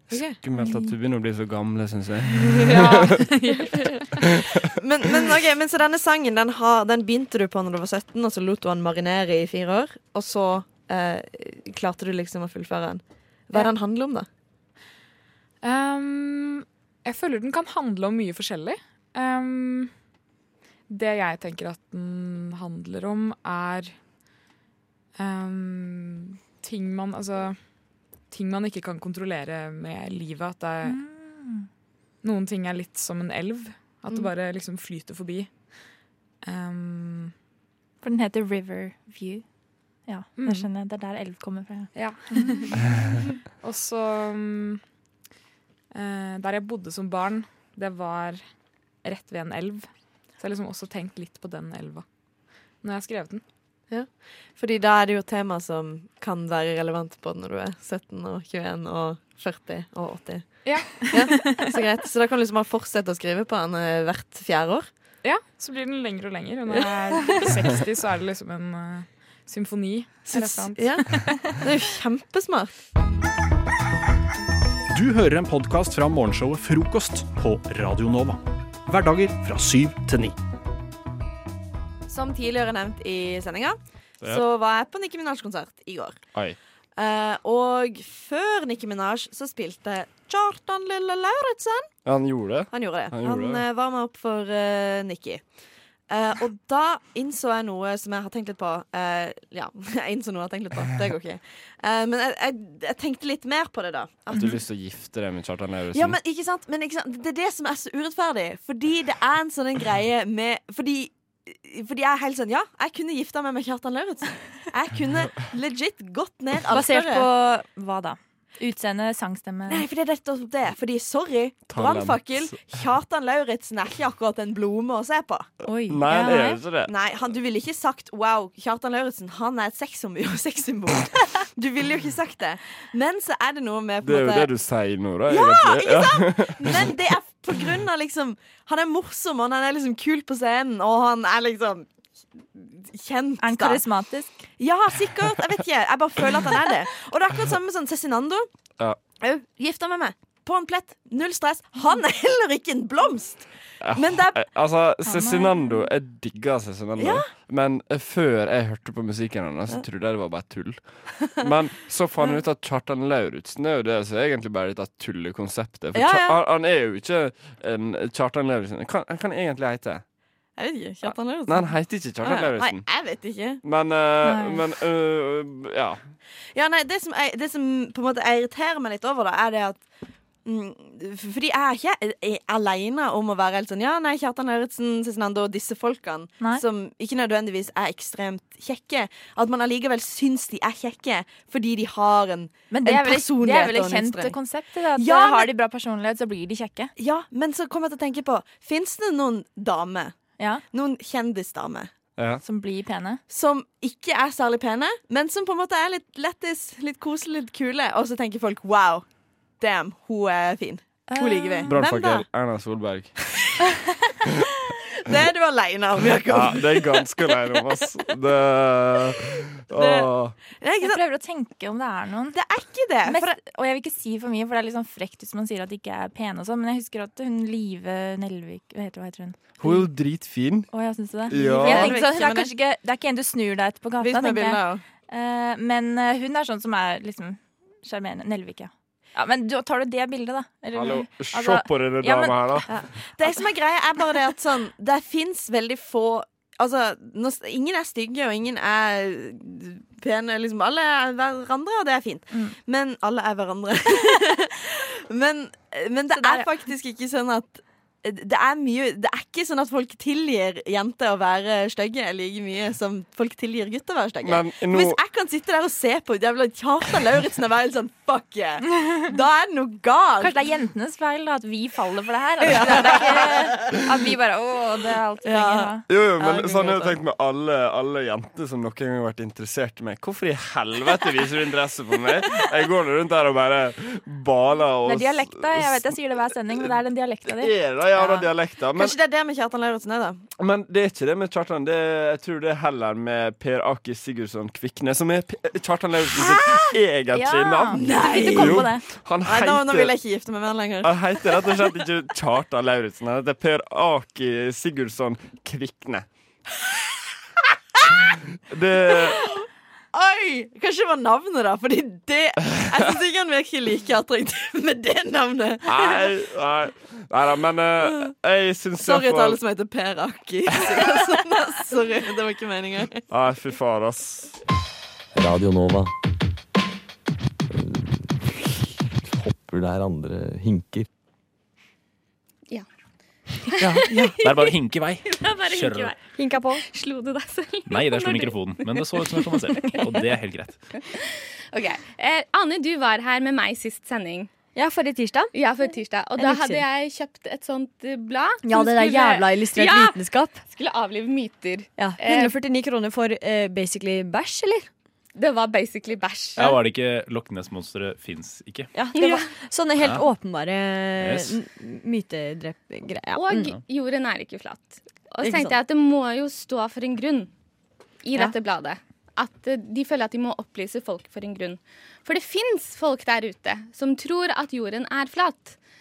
Skummelt at du begynner å bli så gamle, syns jeg. Men, men, ok, men så denne sangen den, har, den begynte du på når du var 17, og så lot du den marinere i fire år. Og så eh, klarte du liksom å fullføre den. Hva er det den handler om, da? Um, jeg føler den kan handle om mye forskjellig. Um, det jeg tenker at den handler om, er um, ting man Altså ting man ikke kan kontrollere med livet. At det er, Mm. noen ting er litt som en elv. At det bare liksom flyter forbi. Um, For den heter River View. Ja, Mm. det skjønner jeg. Det er der elv kommer fra. Ja. og så mm, eh, Der jeg bodde som barn, det var rett ved en elv. Så jeg har liksom også tenkt litt på den elva når jeg har skrevet den. Fordi da er det jo et tema som kan være relevant både når du er 17 og 21 og 40 og 80. Ja. Så greit. Så da kan du liksom bare fortsette å skrive på den eh, hvert fjerde år. Ja, Så blir den lengre og lengre. Og når jeg er 60, så er det liksom en eh, symfoni. Så- Er det sant? Ja. Det er jo kjempesmart. Du hører en podkast fra morgenshowet Frokost på Radio Nova. Hverdager fra syv til ni. Som tidligere nevnt i sendinga, Ja. så var jeg på Nicki Minaj-konsert i går. Oi. Eh, og før Nicki Minaj så spilte Kjartan Lille Lauritzen. Ja, han gjorde det. Han gjorde det. Han Han, gjorde det. eh, var med opp for eh, Nicki. Eh, og da innså jeg noe som jeg har tenkt litt på. Eh, ja, jeg innså noe jeg har tenkt litt på. Det går ikke. Eh, men jeg, jeg, jeg tenkte litt mer på det, da. At du har lyst til å gifte deg med Kjartan Lauritzen. Ja, men ikke sant? Men ikke sant? Det er det som er så urettferdig. Fordi det er en sånn en greie med Fordi fordi jeg er helt sånn Ja, jeg kunne gifta meg med Kjartan Lauritzen. Jeg kunne legit gått ned Basert alteret. på hva da? Utseende, sangstemme Nei, for det er rett og slett det. Fordi, sorry, Talent. brannfakkel. Kjartan Lauritzen er ikke akkurat en blome å se på. Oi. Nei, Ja, det er jo ikke det. Nei, han, du ville ikke sagt 'wow, Kjartan Lauritzen, han er et sexsymbol'. sexsymbol. Du ville jo ikke sagt det. Men så er det noe med på Det er en jo måte- det du sier nå, da. egentlig. Ja, Men det er På grunn av liksom Han er morsom, og han er liksom kul på scenen, og han er liksom kjent, Er han da. karismatisk? Ja, sikkert. Jeg vet ikke. Jeg bare føler at han er det. Og det er akkurat samme med sånn Cezinando. Ja. Au, Gifta med meg. På en plett. Null stress. Han er heller ikke en blomst! Men det er Eh, Altså, Cezinando Jeg digger Cezinando. Men eh, før jeg hørte på musikken hennes, så trodde jeg det var bare tull. Men så fant jeg ut at Kjartan Lauritzen er jo det som egentlig bare dette tullekonseptet. For Ja, Kjar- ja. Han, han er jo ikke en Kjartan Lauritzen. Hva hva han egentlig heter Jeg vet ikke. Kjartan Lauritzen. Nei, han altså? heter ikke Kjartan Nei, Lauritzen. jeg vet ikke. Men, eh, Nei. men eh, ja. Ja, nei, det som, jeg, det som på en måte jeg irriterer meg litt over, da, er det at mm, f- Fordi jeg er ikke eh, alene om å være helt sånn Ja, nei, Kjartan Lauritzen, Cezinando og disse folkene, Nei. som ikke nødvendigvis er ekstremt kjekke, at man allikevel syns de er kjekke fordi de har en Men det En er vel, det er personlighet vel og et en kjent innstreng. konsept. det, At Ja, eh, Har men- de bra personlighet, så blir de kjekke. Ja, men så kom jeg til å tenke på Fins det noen dame, Ja, noen kjendisdame, Som blir pene. som ikke er særlig pene, men som på en måte er litt lettis, litt koselig, litt kule, og så tenker folk wow, damn, hun er fin. Eh, Hun liker vi. Hvem da? Brannfakkel Erna Solberg. Det er du aleine om, Ja, Jakob. det er ganske lei om, ass. Det Åh. Det er Jeg ikke sant? prøver å tenke om det er noen. Det er ikke det. For det Mest, og jeg vil ikke si for mye, for det er litt sånn frekt hvis man sier at de ikke er pene. og sånn Men jeg husker at hun Live Nelvik Hva heter, hva heter hun? Hun er jo dritfin. Å, jeg syns du det? Ja. Jeg tenkte sånn, hun Ja, er men det- kanskje ikke, Det er ikke en du snur deg etter på gata. Vis meg tenker jeg. bildet òg. Eh, men eh, hun er sånn som er liksom sjarmerende. Nelvik, ja. ja. Men du, tar du det bildet, da? Eller- Hallo, se Altså, på denne ja, men- dama her, da. Det som er greia, er bare det at sånn Det fins veldig få Altså, nå, s- ingen er stygge, og ingen er pene. Liksom, alle er hverandre, og det er fint. Mm. Men alle er hverandre. men, men det Så der, er ja. faktisk ikke sånn at det er, mye, det er ikke sånn at folk tilgir jenter å være stygge like mye som folk tilgir gutter å være stygge. Men nå Hvis jeg kan sitte der og se på jævla Kjartan Lauritzen og være helt sånn fuck yeah, da er det noe galt. Kanskje Ah, det er jentenes feil da, at vi faller for det her? At, det er ikke, at vi bare Å, det er alt vi Ja. trenger. da. Jo, jo, men Ja, det sånn kan er det godt tenkt med alle, alle jenter som noen gang har vært interessert i meg. Hvorfor i helvete viser du interesse for meg? Jeg går rundt der og bare baler og Det er dialekta. Jeg vet jeg sier det hver sending, men det er den dialekta di. Er det jævla Ja. dialekta? Men, Kanskje det er det med Kjartan Lauritzen òg, da. men det er ikke det med Kjartan. Det er, jeg tror det er heller med Per Aki Sigurdsson Kvikne, som er P- Kjartan Lauritzen sitt egentlige Ja. navn. Så fint du kom Jo. på det. Han Nei, nå, nå vil heter jeg ikke gifte meg med han lenger. han heter rett og slett ikke Kjartan Lauritzen. Han heter Per Aki Sigurdsson Kvikne. Det Oi! Kanskje det var navnet, da. Fordi det Jeg syns ikke han virker like attraktiv med det navnet. Nei, nei. nei da, men eh, jeg syns Sorry jeg til får- alle som heter Per Aki. Sånn, da. Sorry, det var ikke meninga. Nei, fy faen, ass. Radio Nova. Hopper der andre hinker. Det er bare å hinke i vei. Kjører du. Hinka på. Slo du deg selv? Nei, der slo mikrofonen. Men det så ut som jeg slo meg selv. Og det er helt greit. Ok. Eh, Anne, du var her med meg sist sending. Ja, forrige tirsdag. Ja, for tirsdag. Og En da uke hadde siden. jeg kjøpt et sånt eh, blad. Ja, som det der skulle- jævla illustrert Ja! vitenskap. Skulle avlive myter. Eh, Ja, 149 kroner for eh, basically bæsj, eller? Det var basically bæsj. Ja, var det ikke Loch Ness-monsteret fins ikke? Ja, det var Sånne helt Ja. åpenbare eh, Yes. yes. mytedrep-greier. Ja. Og Mm. jorden er ikke flat. Og så Ikke sant. tenkte jeg at det må jo stå for en grunn i Ja. dette bladet. At eh, de føler at de må opplyse folk for en grunn. For det fins folk der ute som tror at jorden er flat.